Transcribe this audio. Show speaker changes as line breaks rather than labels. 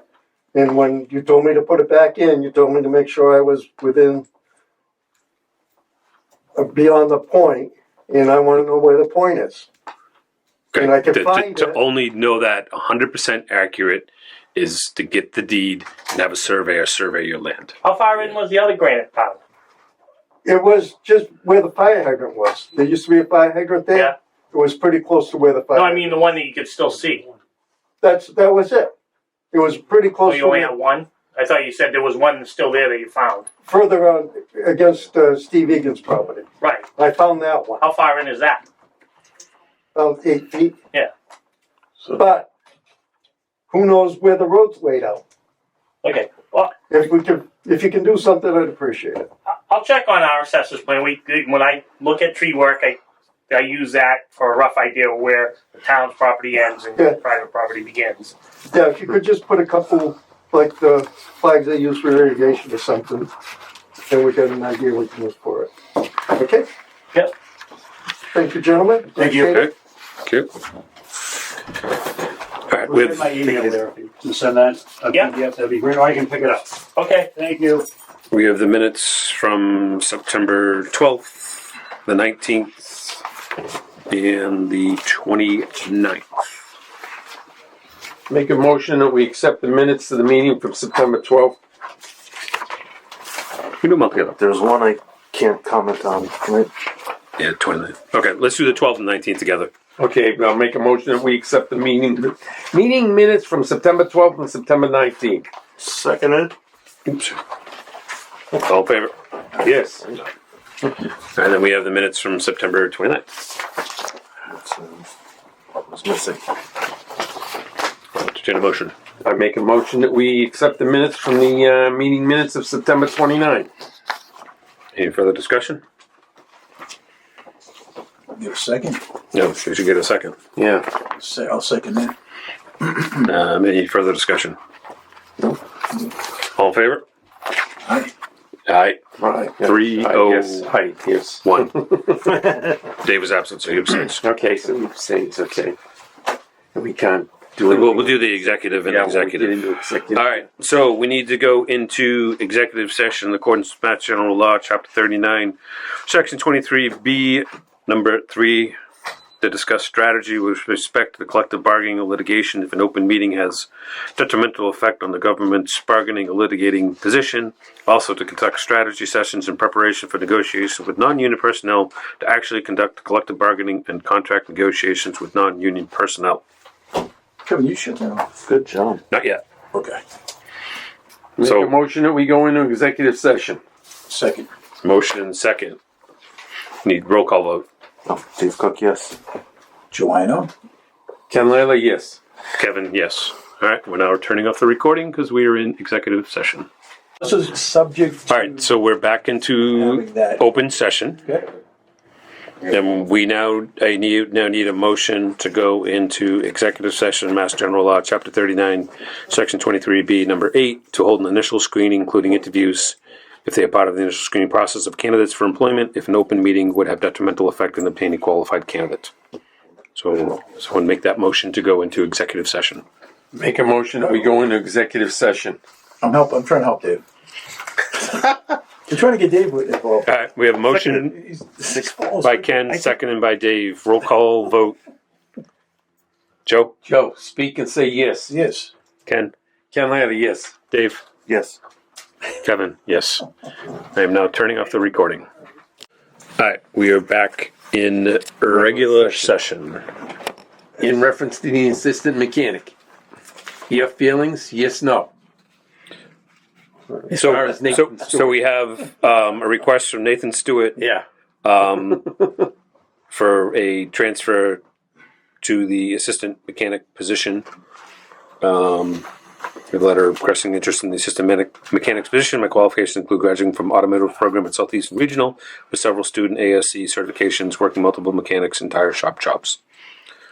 And when you told me to put it back in, you told me to make sure I was within uh, beyond the point, and I want to know where the point is. And I can
to, to-
find
to
it.
only know that 100 percent accurate is to get the deed and have a surveyor survey your land.
How far in was the other granite pile?
It was just where the fire hydrant was. There used to be a fire hydrant there.
Yeah.
It was pretty close to where the fire.
No, I mean the one that you could still see.
that's that was it. It was pretty
Oh,
close.
you
to
only
where-
had one? I thought you said there was one still there that you found.
further on against uh, Steve Egan's property.
Right.
I found that one
How far in is that?
about eight feet.
Yeah.
But who knows where the road's laid out?
Okay. Well,
If we can, if you can do something, I'd appreciate it.
I- I'll check on our assessors plan. We when I look at tree work, I I use that for a rough idea of where the town's property ends and
Yeah.
private property begins.
Yeah, if you could just put a couple like the flags they use for irrigation or something, then we got an idea we can look for it. Okay.
Yep.
Thank you, gentlemen.
Thank you.
Appreciate it.
Okay. All right.
We'll get
With
my email there. If you can send that a
Yeah.
PDF, that'd be great. Or
Oh,
I can pick it up.
Okay.
Thank you.
we have the minutes from September 12th, the 19th, and the 29th.
Make a motion that we accept the minutes of the meeting from September twelfth.
We do them all together.
There's one I can't comment on. Can I-
Yeah, 29th. Okay, let's do the 12th and 19th together.
Okay, I'll make a motion that we accept the meeting, meeting minutes from September twelfth and September nineteenth.
Second it?
Oops. All in favor.
Yes.
And then we have the minutes from September 29th.
That's, um, what was missing.
Entertain a motion.
I make a motion that we accept the minutes from the, uh, meeting minutes of September twenty-ninth.
Any further discussion?
Get a second.
No, we should get a second.
Yeah.
Se- I'll second that.
Um, any further discussion? All in favor?
Aye.
Aye.
Aye.
Three
Aye,
oh-
yes. Aye, yes.
One. Dave was absent, so he abstains.
Okay, so we say it's okay. We can't do it.
We'll, we'll do the executive and executive. All right, so we need to go into executive session in accordance with Mass General Law, Chapter 39, Section 23B, Number 3, to discuss strategy with respect to the collective bargaining or litigation if an open meeting has detrimental effect on the government's bargaining or litigating position. Also, to conduct strategy sessions in preparation for negotiations with non-union personnel to actually conduct collective bargaining and contract negotiations with non-union personnel.
Kevin, you shut that off.
Good job.
Not yet.
Okay.
Make
So-
a motion that we go into executive session.
Second.
Motion and second. Need roll call vote.
Oh, Dave Cook, yes.
Joanna?
Ken Lila, yes.
Kevin, yes. All right, we're now turning off the recording because we are in executive session.
This is subject
All right, so we're back into
Having that.
open session.
Okay.
And we now, I need, now need a motion to go into executive session, Mass General Law, Chapter thirty-nine, Section twenty-three B, number eight, to hold an initial screening, including interviews, if they are part of the initial screening process of candidates for employment, if an open meeting would have detrimental effect in obtaining qualified candidate. So, someone make that motion to go into executive session.
Make a motion that we go into executive session.
I'm help. I'm trying to help Dave. I'm trying to get Dave involved.
All right, Uh, we have a motion
He's six balls.
by Ken, seconded by Dave, roll call, vote. Joe,
Joe, speak and say yes.
Yes.
Ken,
Ken Lila, yes.
Dave.
Yes.
Kevin, yes. I am now turning off the recording. All right, we are back in regular session.
In reference to the assistant mechanic. Your feelings, yes, no. As
So,
far as Nathan
so,
Stewart.
so we have um, a request from Nathan Stewart
Yeah.
um, for a transfer to the assistant mechanic position. Um, we have a letter expressing interest in the assistant mechanic- mechanic's position. My qualifications include graduating from automotive program at Southeast Regional with several student ASC certifications, working multiple mechanics and tire shop jobs.